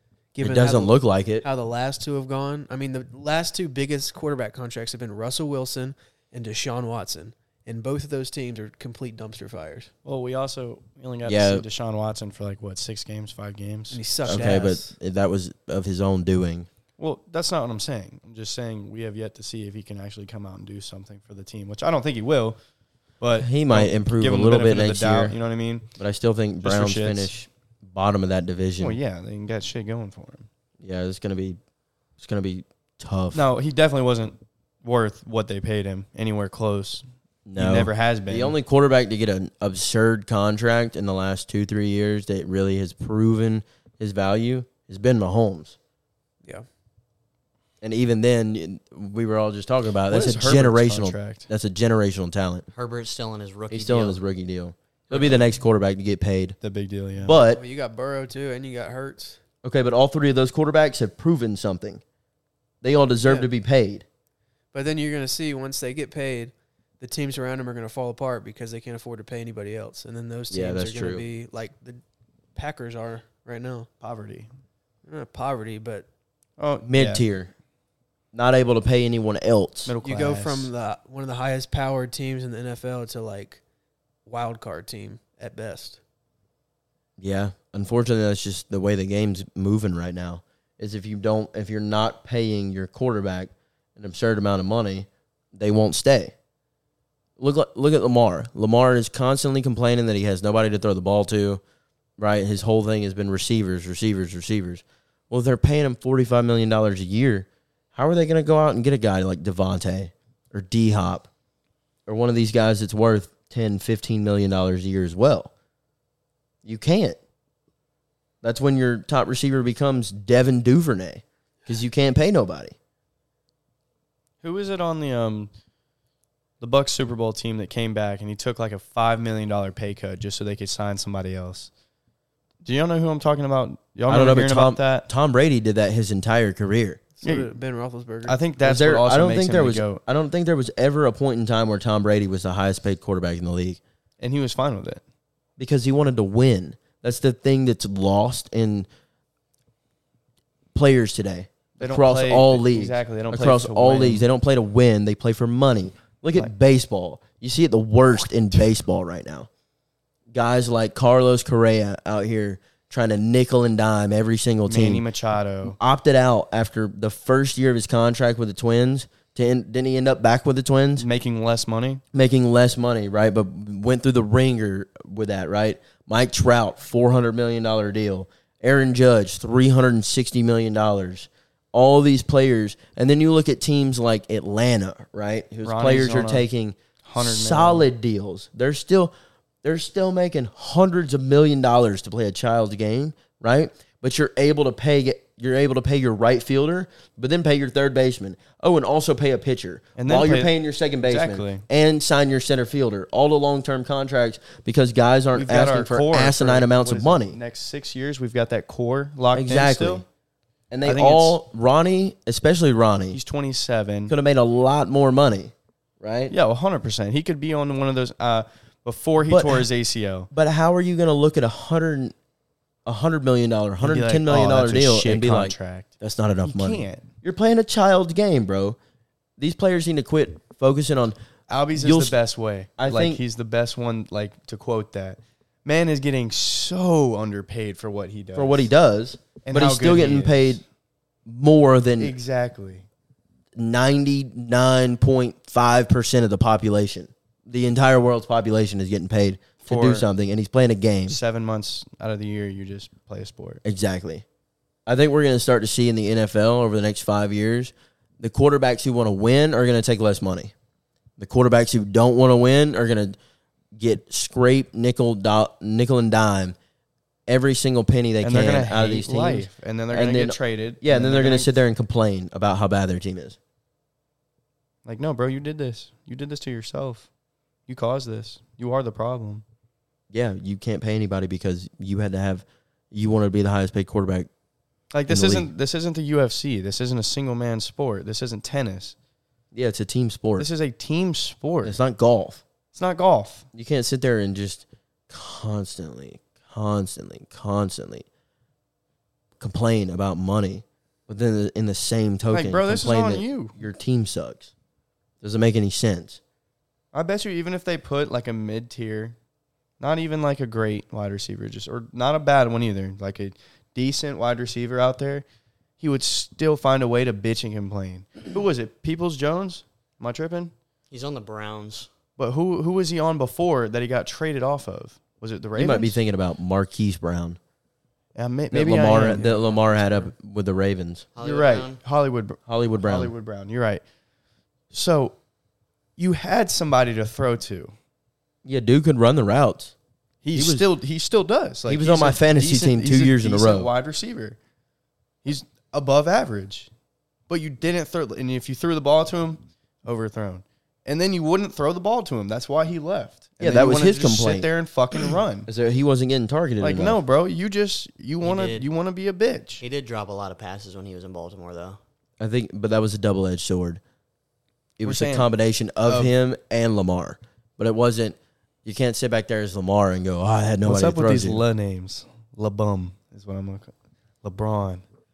It how doesn't the- look like it. how the last two have gone. I mean, the last two biggest quarterback contracts have been Russell Wilson and Deshaun Watson, and both of those teams are complete dumpster fires. Well, we also we only got Yeah. to see Deshaun Watson for like what six games, five games. And he sucked Okay, ass. but that was of his own doing. Well, that's not what I'm saying. I'm just saying we have yet to see if he can actually come out and do something for the team, which I don't think he will. But He might improve a little bit next year. You know what I mean? But I still think Just for Browns shits. finish bottom of that division. Well, yeah. yeah, they can got shit going for him. it's gonna be it's gonna be tough. No, he definitely wasn't worth what they paid him anywhere close. no. He never has been. the only quarterback to get an absurd contract in the last two three years that really has proven his value has been Mahomes. yeah, And even then, we were all just talking about What it. that's is a Herbert's generational. contract? That's a generational talent. Herbert's still in his rookie. He's still in deal. his rookie deal. He'll be the next quarterback to get paid. The big deal, yeah. But well, you got Burrow too, and you got Hurts. Okay, but all three of those quarterbacks have proven something. They all deserve Yeah. to be paid. But then you're going to see once they get paid, the teams around them are going to fall apart because they can't afford to pay anybody else, and then those teams Yeah, that's are going true. to be like the Packers are right now. poverty. Not poverty, but Oh, Mid tier. Not able to pay anyone else. yeah. middle class. you go from the one of the highest powered teams in the NFL to like wild card team at best. Yeah. Unfortunately, that's just the way the game's moving right now. Is if you don't if you're not paying your quarterback an absurd amount of money, they won't stay. Look like, look at Lamar. Lamar is constantly complaining that he has nobody to throw the ball to. Right? His whole thing has been receivers, receivers, receivers. Well, if they're paying him forty five million dollars a year, how are they gonna go out and get a guy like Devontae or D Hop or one of these guys that's worth 10, 15 million dollars a year as well? You can't. That's when your top receiver becomes Devin Duvernay because you can't pay nobody. Who is it on the um the Bucks Super Bowl team that came back and he took like a five million dollar pay cut just so they could sign somebody else? Do y'all know who I'm talking about? Y'all I don't know, remember but hearing Tom, about that? Tom Brady did that his entire career. So Yeah. did Ben Roethlisberger. I think that's Was there- what also I don't makes think him there the was. goat. I don't think there was ever a point in time where Tom Brady was the highest paid quarterback in the league and he was fine with it. because he wanted to win. That's the thing that's lost in players today They don't across play- all leagues. exactly, they don't play across to all win. leagues. They don't play to win. They play for money. Look at baseball. You see it the worst in baseball right now. Guys like Carlos Correa out here trying to nickel and dime every single team Manny Machado. opted out after the first year of his contract with the Twins. To end, didn't he end up back with the Twins? Making less money. making less money, right? But went through the ringer with that, right? Mike Trout, four hundred million dollar deal. Aaron Judge, three hundred and sixty million dollars. All these players, and then you look at teams like Atlanta, right? Whose Ronnie players are Zona, taking 100 million. solid deals. They're still they're still making hundreds of million dollars to play a child's game, right? But you're able to pay you're able to pay your right fielder, but then pay your third baseman. Oh, and also pay a pitcher And then while you're pay- paying your second baseman Exactly. and sign your center fielder. All the long term contracts because guys aren't We've got asking our for core asinine for, amounts what of is it, money. Next six years, we've got that core locked in Exactly. still. And I they think all Ronnie, especially Ronnie, He's 27. could have made a lot more money, right? Yeah, 100. percent He could be on one of those uh, before he But- tore his ACL. But how are you going to look at a hundred, a hundred million dollar, hundred ten "Oh, million dollar deal and be like, that's not enough You money? can't. You're playing a child's game, bro. These players need to quit focusing on. Albie's You'll is s- the best way. I like think- he's the best one. Like to quote that, man is getting so underpaid for what he does. for what he does, And but how he's still good he getting is. paid more than exactly. ninety nine point five percent of the population. The entire world's population is getting paid to do For- something, and he's playing a game. Seven months out of the year, you just play a sport. Exactly. I think we're going to start to see in the NFL over the next five years, the quarterbacks who want to win are going to take less money. The quarterbacks who don't want to win are going to get scraped nickel, do- nickel and dime every single penny they and can they're gonna out of hate these teams. life, and then they're And gonna then- get traded. Yeah, and then they're going to sit there and complain about how bad their team is. like, no, bro, you did this. You did this to yourself. You caused this. You are the problem. Yeah, you can't pay anybody because you had to have, you wanted to be the highest paid quarterback. Like In this the isn't this isn't the UFC. This isn't a single man sport. This isn't tennis. Yeah, it's a team sport. This is a team sport. it's not golf. It's not golf. You can't sit there and just constantly, constantly, constantly complain about money, but then the- in the same token, Like, bro, this is complain on that you. Your team sucks. Doesn't make any sense. I bet you even if they put like a mid tier, not even like a great wide receiver, just or not a bad one either, like a decent wide receiver out there, he would still find a way to bitch and complain. Who was it? Peoples Jones? Am I tripping? He's on the Browns. But who who was he on before that he got traded off of? Was it the Ravens? You might be thinking about Marquise Brown. Uh, may- Maybe maybe Lamar I am. that Lamar had up with the Ravens. You're Hollywood right. Brown. Hollywood Br- Hollywood Brown. Hollywood Brown. You're right. So you had somebody to throw to. Yeah, dude could run the routes. He, He was- still he still does. Like He was he's on my a fantasy team two he's a years in a decent row. Wide receiver. He's above average, but you didn't throw. And if you threw the ball to him, overthrown. And then you wouldn't throw the ball to him. That's why he left. And Yeah, then that you was wanted his to just complaint. Sit there and fucking run. Is there, he wasn't getting targeted. like enough. no, bro. You just you want to did. you want to be a bitch. He did drop a lot of passes when he was in Baltimore, though. I think, but that was a double edged sword. It We're was a saying- combination of, of- him and Lamar, but it wasn't. You can't sit back there as Lamar and go, "Oh, I had nobody." What's up to with throw these to." le names? LeBum is what I'm gonna call. LeBron,